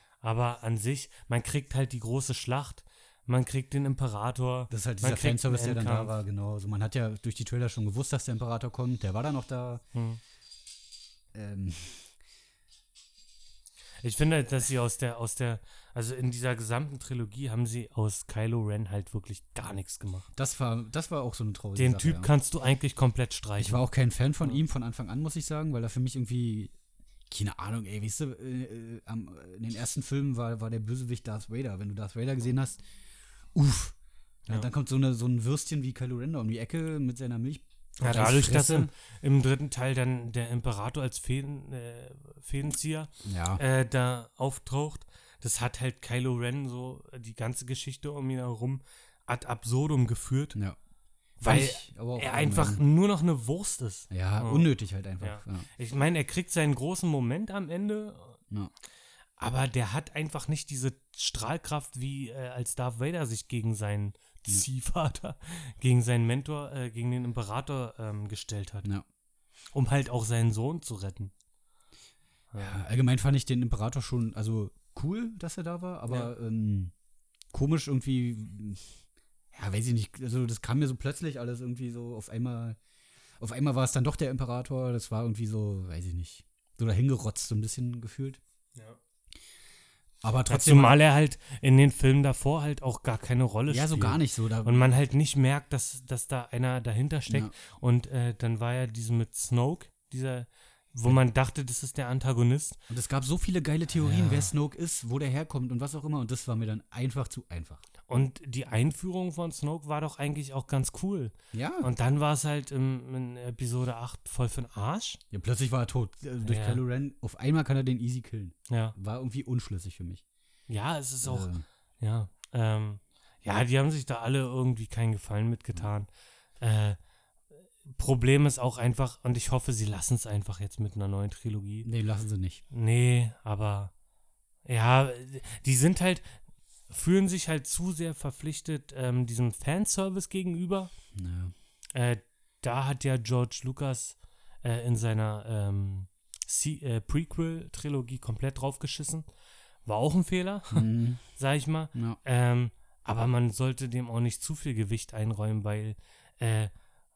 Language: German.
Aber an sich, man kriegt halt die große Schlacht, man kriegt den Imperator. Das ist halt Man dieser kriegt einen Fanservice, der dann da Endkampf. war, genau. Also man hat ja durch die Trailer schon gewusst, dass der Imperator kommt. Der war dann noch da. Hm. Ähm, Ich finde, halt, dass sie aus der, aus der, also in dieser gesamten Trilogie haben sie aus Kylo Ren halt wirklich gar nichts gemacht. das, war, das war auch so eine traurige Den Sache, Typ ja. kannst du eigentlich komplett Ich streichen. war auch kein Fan von Ja. ihm von Anfang an, muss ich sagen, weil er für mich irgendwie, keine Ahnung, ey, weißt du, äh, äh, am, in den ersten Filmen war, war der Bösewicht Darth Vader. Wenn du Darth Vader gesehen hast, uff. Dann, Ja. dann kommt so, eine, so ein Würstchen wie Kylo Ren da um die Ecke mit seiner Milch. ja, Scheiß dadurch, dass Fresse. im, im dritten Teil dann der Imperator als Fäden, äh, Fädenzieher Ja. äh, da auftaucht, das hat halt Kylo Ren so äh, die ganze Geschichte um ihn herum ad absurdum geführt, ja. weil Ich, aber auch er allgemein. einfach nur noch eine Wurst ist. Ja, Ja. unnötig halt einfach. Ja. Ich meine, er kriegt seinen großen Moment am Ende, Ja. aber der hat einfach nicht diese Strahlkraft, wie äh, als Darth Vader sich gegen seinen Ziehvater, gegen seinen Mentor, äh, gegen den Imperator ähm, gestellt hat, ja. um halt auch seinen Sohn zu retten. Ja, allgemein fand ich den Imperator schon, also cool, dass er da war, aber ähm, komisch irgendwie, ja, weiß ich nicht, also das kam mir so plötzlich alles irgendwie so auf einmal, auf einmal war es dann doch der Imperator, das war irgendwie so, weiß ich nicht, so dahingerotzt so ein bisschen gefühlt. Ja. Aber trotzdem, Zumal er halt in den Filmen davor halt auch gar keine Rolle ja, spielt. so gar nicht so, da, Und man halt nicht merkt, dass, dass da einer dahinter steckt. Ja. Und äh, dann war ja diese mit Snoke, dieser, wo man dachte, das ist der Antagonist. und es gab so viele geile Theorien, Ja. wer Snoke ist, wo der herkommt und was auch immer, und das war mir dann einfach zu einfach. Und die Einführung von Snoke war doch eigentlich auch ganz cool. Ja, Und dann war es halt im, in Episode 8 voll für den Arsch. ja plötzlich war er tot äh, durch Ja. Kylo Ren, auf einmal kann er den easy killen. Ja. War irgendwie unschlüssig für mich. Ja, es ist auch, Ähm, ja. Ähm, ja, die haben sich da alle irgendwie keinen Gefallen mitgetan. Äh, Problem ist auch einfach, und ich hoffe, sie lassen es einfach jetzt mit einer neuen Trilogie. Nee, lassen sie nicht. Nee, aber ja, die sind halt, fühlen sich halt zu sehr verpflichtet ähm, diesem Fanservice gegenüber. Naja. Äh, da hat ja George Lucas äh, in seiner ähm, Se- äh, Prequel-Trilogie komplett draufgeschissen. War auch ein Fehler, Mhm. sag ich mal. ja. Ähm, aber man sollte dem auch nicht zu viel Gewicht einräumen, weil äh,